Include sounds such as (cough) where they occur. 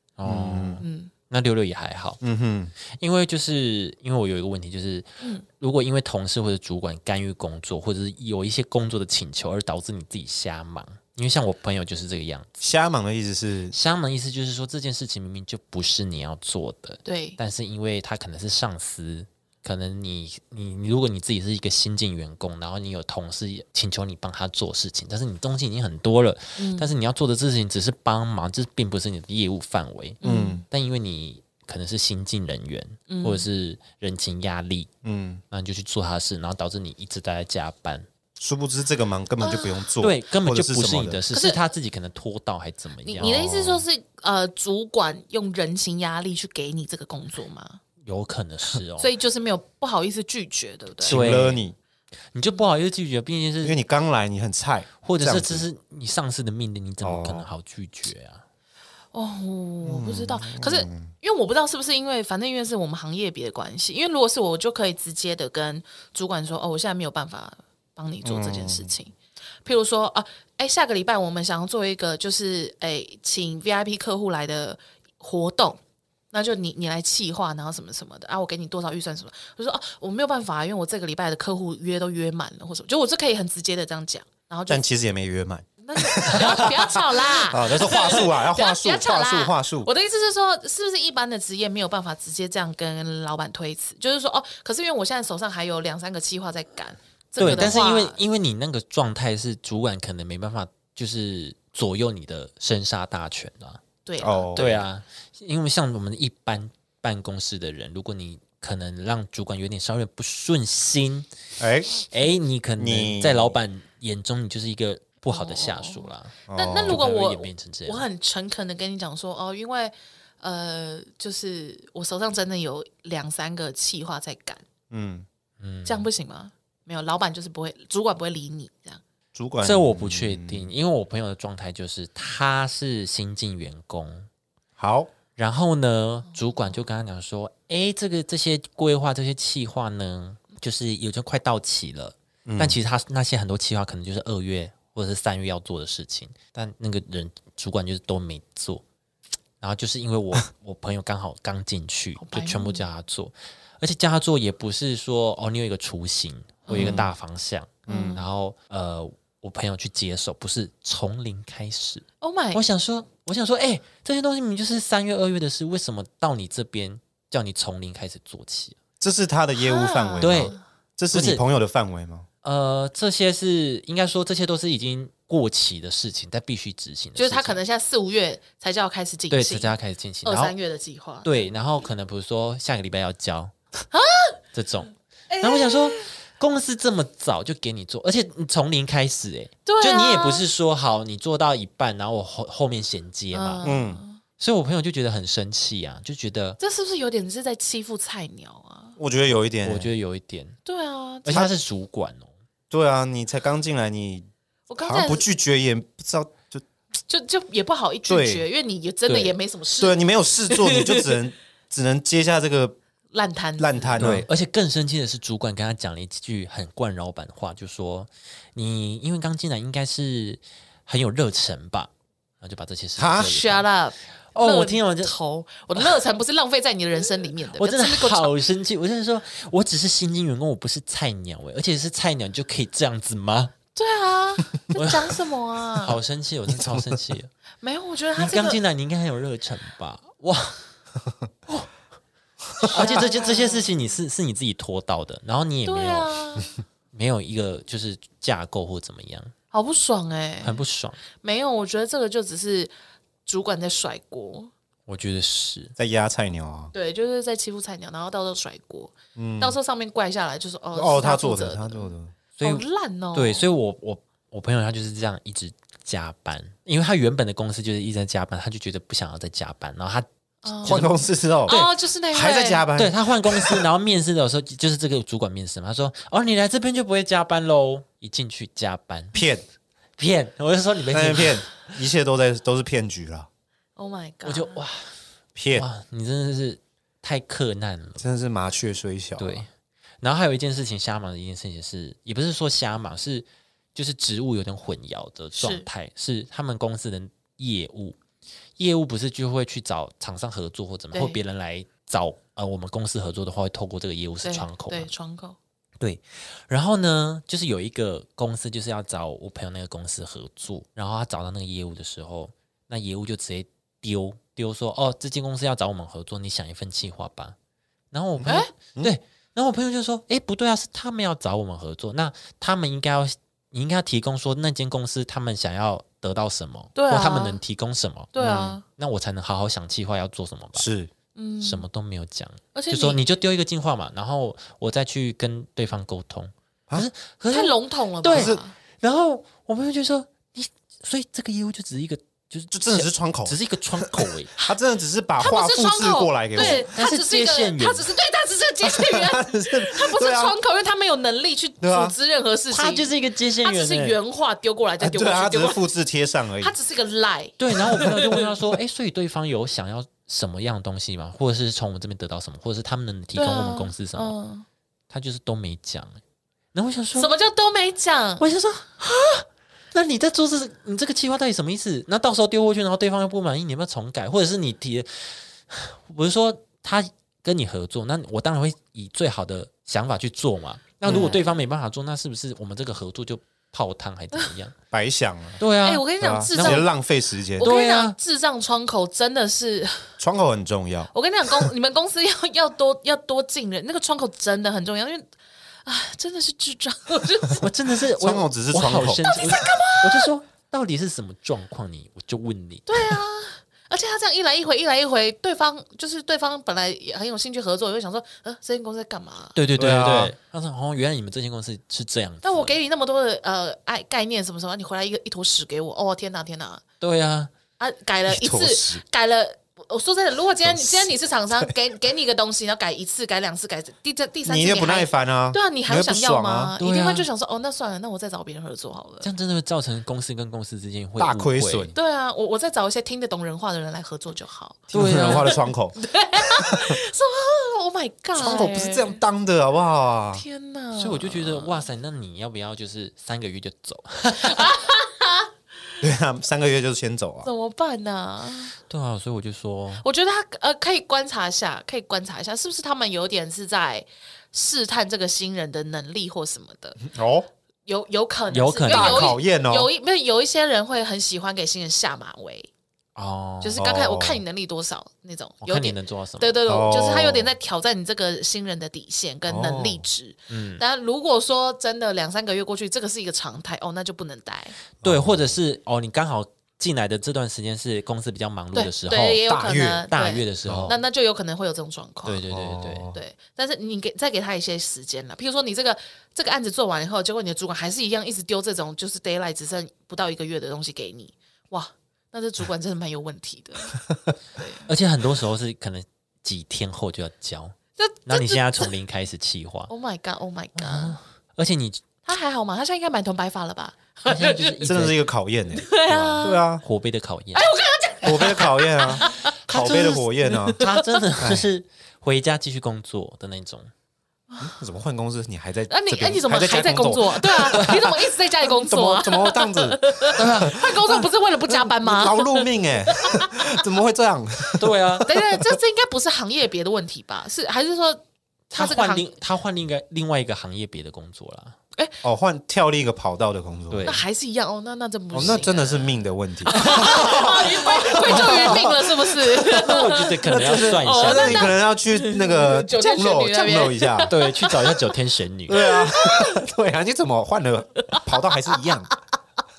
哦，嗯那六六也还好，嗯哼，因为就是因为我有一个问题，就是、如果因为同事或者主管干预工作，或者是有一些工作的请求而导致你自己瞎忙，因为像我朋友就是这个样子。瞎忙的意思是，瞎忙的意思就是说这件事情明明就不是你要做的，对，但是因为他可能是上司，可能你你你如果你自己是一个新进员工，然后你有同事请求你帮他做事情，但是你东西已经很多了，但是你要做的事情只是帮忙，这并不是你的业务范围。嗯但因为你可能是新进人员，嗯或者是人情压力，嗯，那你就去做他的事，然后导致你一直待在加班，殊不知这个忙根本就不用做，对，根本或者就不什是么你的的，事，可是是他自己可能拖到还怎么你样哦你，的意思是说是呃，主管用人情压力去给你这个工作吗？有可能是哦，所以就是没有不好意思拒绝，对不对？请了你，你就不好意思拒绝，毕竟是因为你刚来，你很菜，或者是这这样子是你上司的命令，你怎么可能哦好拒绝啊？哦，我不知道。可是因为我不知道是不是因为，反正因为是我们行业别的关系。因为如果是我，我就可以直接的跟主管说，哦，我现在没有办法帮你做这件事情。譬如说，啊，哎，下个礼拜我们想要做一个，就是哎，请 VIP 客户来的活动。那就你你来企划，然后什么什么的啊，我给你多少预算什么？我就说哦、我没有办法，因为我这个礼拜的客户约都约满了，或什么，就我是可以很直接的这样讲，然后就但其实也没约满那就不要不要吵 (laughs) 啦，啊，那是话术啊，要不要话术，不要吵话啦术，话术，我的意思是说，是不是一般的职业没有办法直接这样跟老板推辞？就是说，哦，可是因为我现在手上还有两三个计划在赶，这个对，的话但是因为因为你那个状态是主管可能没办法，就是左右你的生杀大权啊。对啊哦，对啊，因为像我们一般办公室的人，如果你可能让主管有点稍微不顺心，嗯哎，哎，你可能你在老板眼中你就是一个不好的下属啦。那嗯那哦如就果可能会我演变成这我样，很诚恳的跟你讲说，哦，因为呃，就是我手上真的有两三个计划在赶，嗯，这样不行吗？没有，老板就是不会，主管不会理你这样。主管，这我不确定，因为我朋友的状态就是他是新进员工，好，然后呢，主管就跟他讲说：“哎，这个这些规划、这些企划呢，就是有就快到期了。嗯但其实他那些很多企划可能就是二月或者是三月要做的事情，但那个人主管就是都没做。然后就是因 (laughs) 为我我朋友刚好刚进去好，白就目全部叫他做，而且叫他做也不是说哦，你有一个雏形，我有一个大方向，嗯，然后呃，我朋友去接手，不是从零开始。 Oh my，我想说，我想说，哎、这些东西明明就是三月、二月的事，为什么到你这边叫你从零开始做起？这是他的业务范围吗？对，这是不你是朋友的范围吗？呃，这些是应该说，这些都是已经过期的事情，但必须执行的事情。就是他可能现在四五月才叫开始进对，行才，要开始进行，二然后三月的计划。对，然后可能比如说下个礼拜要交啊 (laughs) 这种，哎然后我想说。公司这么早就给你做，而且你从零开始、欸，对啊就你也不是说好你做到一半，然后我后后面衔接嘛，嗯，嗯，所以我朋友就觉得很生气啊，就觉得这是不是有点是在欺负菜鸟啊？嗯我觉得有一点，我觉得得有一点，对啊，而且他是主管哦，对啊，你才刚进来，你我刚好像才不拒绝也不知道，就就就也不好一拒对绝，因为你也真的对也没什么事，对啊，你没有事 (laughs) 做，你就只能只能接下这个烂摊子烂摊啊。对，而且更生气的是，主管跟他讲了一句很惯老板的话，就说你因为刚进来应该是很有热忱吧，然后就把这些事情哈做一遍 Shut up！哦乐我听完就头，我的热忱不是浪费在你的人生里面的， (laughs) 我真的不要这么给吵。好生气，我真的说，我只是新进员工，我不是菜鸟哎，而且是菜鸟你就可以这样子吗？对 (laughs) 啊，在讲什么啊？好生气，我真的超 (laughs) 生气了。没有，我觉得他你啊这刚个进来，你应该很有热忱吧？哇！ (laughs) 而且这些这些事情，你是是你自己拖到的，然后你也没对有、啊，没有一个就是架构或怎么样，好不爽哎、很不爽。没有，我觉得这个就只是主管在甩锅，我觉得是，在压菜鸟啊。对，就是在欺负菜鸟，然后到时候甩锅，嗯到时候上面怪下来就是哦哦，是他做的，的，他做的，所以好烂哦，对，所以我我我朋友他就是这样一直加班，因为他原本的公司就是一直在加班，他就觉得不想要再加班，然后他换公司之后哦，就是那位还在加，班，对他换公司，然后面试的时候就就是这个主管面试嘛，他说：“哦，你来这边就不会加班喽。”一进去加班骗，骗，我就说你被那边骗，骗，一切都在都是骗局啦， ，Oh my god，我就哇骗，哇，你真的是太克难了。真的是麻雀虽小啊。对，然后还有一件事情，瞎忙的一件事情是，也不是说瞎忙，是就是职务有点混淆的状态，是他们公司的业务，业务不是就会去找厂商合作或怎么样，对或别人来找呃我们公司合作的话，会透过这个业务是对窗口嘛对，窗口，对，然后呢，就是有一个公司就是要找我朋友那个公司合作，然后他找到那个业务的时候，那业务就直接丢丢说，哦，这间公司要找我们合作，你想一份计划吧。然后我啊朋友、对，然后我朋友就说，哎，不对啊，是他们要找我们合作，那他们应该要你应该要提供说那间公司他们想要得到什么，对啊或他们能提供什么，对啊，那我才能好好想计划要做什么吧。是嗯，什么都没有讲，而且就说你你就丢一个进化嘛，然后我再去跟对方沟通。啊可是可太是，笼统了吧，嗯对是然后我朋友就说你，所以这个业务就只是一个，就是就真的是窗口只，是一个窗口哎、他真的只是把他话不复是窗制口，过来给我，对，他他只是是一接个线，员他只是对，他只是个接线 (laughs) 员，他不是对啊窗口，因为他没有能力去对啊组织任何事情，他就是一个接线他员、只是欸。原话丢过来再啊丢对过啊，去，他只丢是过去，复制贴上而已他。只是个赖，对，然后我朋友就问他说：“哎、所以对方有想要什么样的东西吗？或者是从我们这边得到什么，或者是他们能提供对啊我们公司什么？”嗯，他就是都没讲、欸。然后我想说，什么叫都没讲，我就说啊，那你在做这你这个计划到底什么意思？那到时候丢过去，然后对方又不满意，你要不要重改？或者是你提，我是说他跟你合作，那我当然会以最好的想法去做嘛。那如果对方没办法做，那是不是我们这个合作就泡汤还怎么样？白想了， (laughs) 对啊，哎，我跟你对讲，啊智直障接。浪费时间我。跟你对啊讲，智障窗口真的是，窗口很重要，我跟你讲， (laughs) 公你们公司要要多要多进人，那个窗口真的很重要，因为啊，真的是智障，我就我真的是我 (laughs) 窗口只是我窗口好生气，我我就说到底是什么状况？你我就问你，对，啊而且他这样一来一回，一来一回，对方就是对方本来也很有兴趣合作，也会想说，呃，这间公司在干嘛、对对对对啊对，他说哦，原来你们这间公司是这样子，但我给你那么多的呃爱概念什么什么，你回来一个一坨屎给我，哦天哪天哪对啊，啊！改了一一坨次屎，改了。我我说真的，如果今 (laughs) 天今天你是厂商，给给你一个东西，然后改一次、改两次、改第这第三次，你也还不耐，烦啊，对啊，你还会有不想要爽吗？啊？对啊一定会就想说，哦，那算了，那我再找别人合作好了这。样真的会造成公司跟公司之间会大误会亏损，对啊，我我再找一些听得懂人话的人来合作就好。听不对啊懂人话的 (laughs) 窗口，哦 Oh my god！窗口不是这样，当的，好不好啊？天哪！所以我就觉得，哇塞，那你要不要就是三个月就走？ (laughs) 对啊，三个月就先走 (laughs) 啊怎。么办呢、对啊，所以我就说，我觉得他呃可以观察一下，可以观察一下，是不是他们有点是在试探这个新人的能力或什么的，哦，有有可能是，有可能因为有一大考验哦有一没有有一些人会很喜欢给新人下马威，哦，就是刚开始哦我看你能力多少那种，我有看你点能做到什么。对对对，哦就是他有点在挑战你这个新人的底线跟能力值。哦嗯，但如果说真的两三个月过去，这个是一个常态哦，那就不能待。对，或者是哦，你刚好进来的这段时间是公司比较忙碌对的时候，对，也有可大月能大对月的时候，那那就有可能会有这种状况。对对对对对，哦对，但是你给再给他一些时间了。比如说你这个这个案子做完以后，结果你的主管还是一样一直丢这种就是 d a y l i g h t 只剩不到一个月的东西给你，哇，那这主管真的蛮有问题的。 (laughs) 而且很多时候是可能几天后就要 (laughs) 交，这那这你这现在从零开始企划， (laughs) ，Oh my God，Oh my God，啊而且 (laughs) 你他还好吗？他现在应该满头白发了吧？他现在就是一真的是个一个考验哎、对啊，对啊，火杯的考验，火杯的考 (laughs) 验啊，他烤真杯的是火焰啊，他真 (laughs) 的就是回家继续工作的那 (laughs) 种。 (laughs) 怎么换公司你还在这那边？你哎，你怎么还还在家工作？作？对 (laughs) 啊，你怎么一直在家里工怎作么啊？怎么这样子？ (laughs) 换工作不是为了不加班吗？ (laughs) 劳碌命哎、怎么会这样？对啊，等等，这这应该不是行业别的问题吧？是还是说他他这个换行另他换另一个另外一个行业别的工作啦。哦，换跳另一个跑道的工作，对那还是一样哦？那那真不哦行，，那 (laughs) 真的是命的问题，啊你归归咎于命了，是不 (laughs) 是？那我觉得可能要算一 (laughs) 哦下，那你可能要去那个 (laughs) 酒降店仙肉女那降边肉 (laughs) 一下。 (laughs) 对，去找一下九天神女。对啊， (laughs) 对啊，你怎么换了跑道还是一 (laughs) 样？